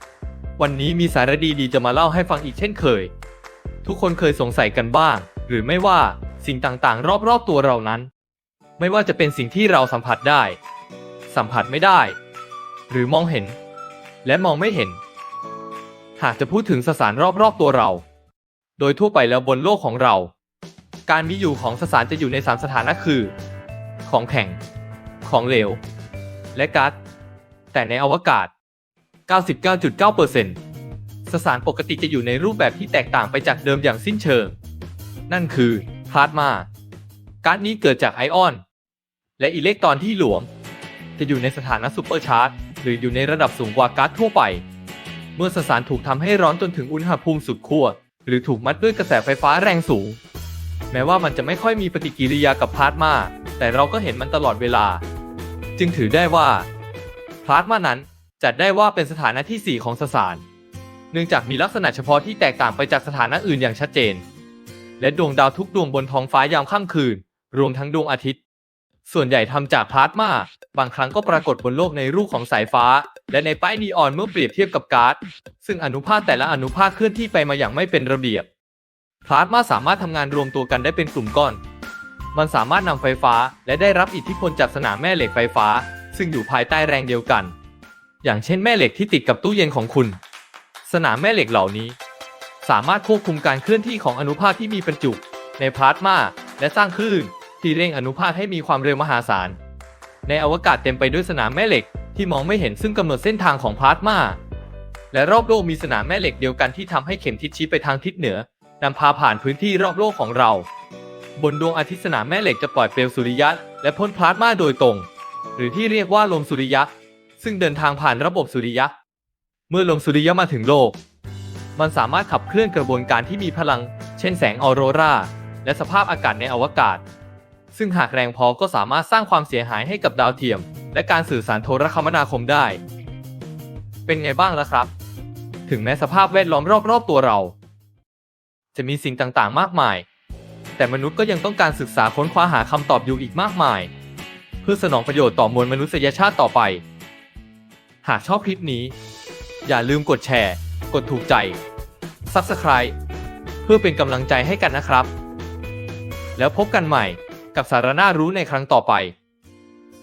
วันนี้มีสาระดีๆจะมาเล่าให้ฟังอีกเช่นเคย ทุกคนเคยสงสัยกันบ้าง หรือไม่ว่าสิ่งต่างๆ รอบๆตัวเรานั้น ไม่ว่าจะเป็นสิ่งที่เราสัมผัสได้ สัมผัสไม่ได้ หรือมองเห็น และมองไม่เห็น หากจะพูดถึงสสารรอบๆตัวเรา โดยทั่วไปแล้วบนโลกของเรา การมีอยู่ของสสารจะอยู่ในสามสถานะคือ ของแข็ง ของเหลว และก๊าซ แต่ในอวกาศ 99.9%สสารปกติจะอยู่ในรูปแบบที่แตกต่างไปจากเดิมอย่างสิ้นเชิง นั่นคือพลาสมาก๊าซนี้เกิดจากไอออน และอิเล็กตรอนที่หลวม จะอยู่ในสถานะซูเปอร์ชาร์จหรืออยู่ในระดับสูงกว่าก๊าซทั่วไป เมื่อสสารถูกทำให้ร้อนจนถึงอุณหภูมิสุดขั้วหรือถูกมัดด้วยกระแสไฟฟ้าแรงสูง แม้ว่ามันจะไม่ค่อยมีปฏิกิริยากับพลาสมา แต่เราก็เห็นมันตลอดเวลา จึงถือได้ว่า พลาสมานั้น จัดได้ว่าเป็นสถานะทีสี่ 4 ของสสาร เนื่องจากมีลักษณะเฉพาะที่แตกต่างไปจากสถานะอื่นอย่างชัดเจน และดวงดาวทุกดวงบนท้องฟ้ายามค่ำคืน รวมทั้งดวงอาทิตย์ ส่วนใหญ่ทำจากพลาสมา บางครั้งก็ปรากฏบนโลกในรูปของสายฟ้า และในป้ายนีออนเมื่อเปรียบเทียบกับก๊าซซึ่งอนุภาคแต่ละอนุภาคเคลื่อนที่ไปมาอย่างไม่เป็นระเบียบพลาสมาสามารถทำงานรวมตัวกันได้เป็นกลุ่มก้อน มันสามารถนำไฟฟ้าและได้รับอิทธิพลจากสนามแม่เหล็กไฟฟ้า ซึ่งอยู่ภายใต้แรงเดียวกัน อย่างเช่นแม่เหล็กที่ติดกับตู้เย็นของคุณ สนามแม่เหล็กเหล่านี้ สามารถควบคุมการเคลื่อนที่ของอนุภาคที่มีบรรจุในพลาสมาและสร้างคลื่นที่เร่งอนุภาคให้มีความเร็วมหาศาล ในอวกาศเต็มไปด้วยสนามแม่เหล็กที่มองไม่เห็นซึ่งกำหนดเส้นทางของพลาสมาและรอบโลกมีสนามแม่เหล็กเดียวกันที่ทำให้เข็มทิศชี้ไปทางทิศเหนือนำพาผ่านพื้นที่รอบโลกของเรา บนดวงอาทิตย์สนามแม่เหล็กจะปล่อยเปลวสุริยะและพ่นพลาสมาโดยตรง หรือที่เรียกว่าลมสุริยะ ซึ่งเดินทางผ่านระบบสุริยะ เมื่อลมสุริยะมาถึงโลก มันสามารถขับเคลื่อนกระบวนการที่มีพลัง เช่นแสงออโรราและสภาพอากาศในอวกาศ ซึ่งหากแรงพอก็สามารถสร้างความเสียหายให้กับดาวเทียม และการสื่อสารโทรคมนาคมได้ เป็นไงบ้างล่ะครับ ถึงแม้สภาพแวดล้อมรอบๆตัวเรา จะมีสิ่งต่างๆ มากมาย แต่มนุษย์ก็ยังต้องการศึกษาค้นคว้าหาคำตอบอยู่อีกมากมาย พื่อสนองประโยชน์ต่อมวลมนุษยชาติต่อไป หากชอบคลิปนี้ อย่าลืมกดแชร์ กดถูกใจ Subscribe เพื่อเป็นกำลังใจให้กันนะครับ แล้วพบกันใหม่กับสาระน่ารู้ในครั้งต่อไป